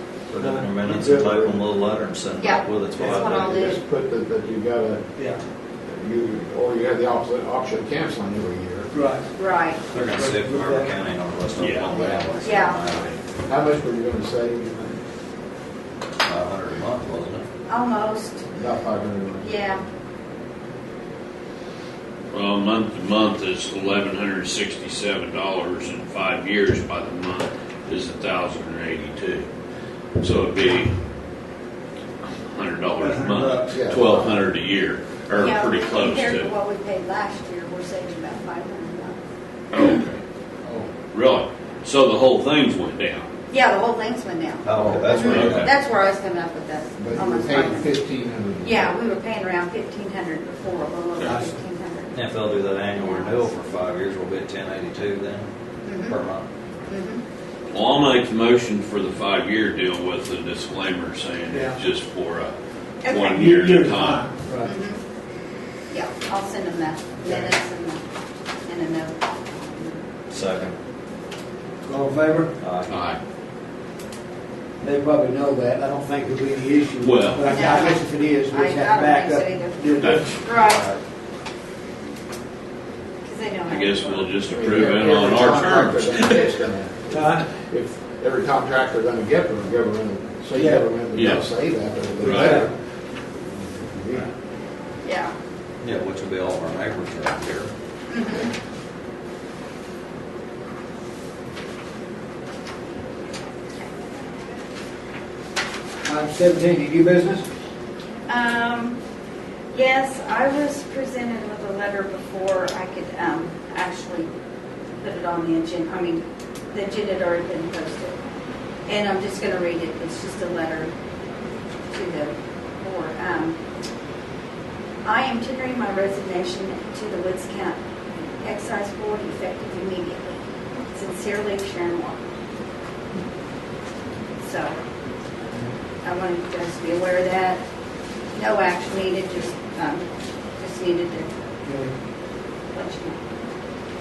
Put it in your minutes and type them a little letter and send it Yeah, back with it. that's what I'll do. do. Just put that, that you gotta, Yeah. you, or you have the option, option of canceling every year. Right. right. They're gonna see if Carver County, Northwest Yeah. Oklahoma, Alabama. Yeah. How much were you gonna save? you think? Five hundred a month, wasn't it? Almost, About five hundred. yeah. Well, month to month is eleven hundred sixty-seven dollars, and five years by the month is a thousand and eighty-two. So it'd be hundred dollars a month, Yeah. twelve hundred a year, or Yeah, pretty close Compared to to. what we paid last year, we're saving about five hundred bucks. Okay, Oh, really? So the whole things went down? Yeah, the whole thing's went down. Oh, that's where you right. got- That's where I was coming up with that, But you were almost five paying hundred. fifteen hundred. Yeah, we were paying around fifteen hundred before, a little over Gotcha. fifteen hundred. If they'll do that annual renewal for five years, we'll be at ten eighty-two then, Mm-hmm. per month. Well, I'll make the motion for the five-year deal with the disclaimer saying Yeah. it's just for a Okay. one year at a time. Right. Yeah, I'll send them the minutes and the, and a note. Second. uh, All in favor? Aye. Aye. They probably know that. I don't think there'll be any issue. Well- But I I guess if it is, we I- just I have to don't back think up. so Do it. That's- Right. Because they don't. I have guess to- we'll just approve it on our terms. Huh? If every contract they're gonna get from the government, state Yeah. government, they Yeah. don't say that, but they Right. better. Yeah. Yeah. Yeah, which will be all of our neighbors around here. Item seventeen, any new business? Um, yes, I was presented with a letter before I could, um, actually put it on the agenda. I mean, the agenda had already been posted. And I'm just gonna read it. It's just a letter to the board. Um, I am tendering my resignation to the Woods County Excise Board effective immediately. Sincerely, Sharon Walker. So, I wanted you guys to be aware of that. No action needed, just, um, just needed to Do let you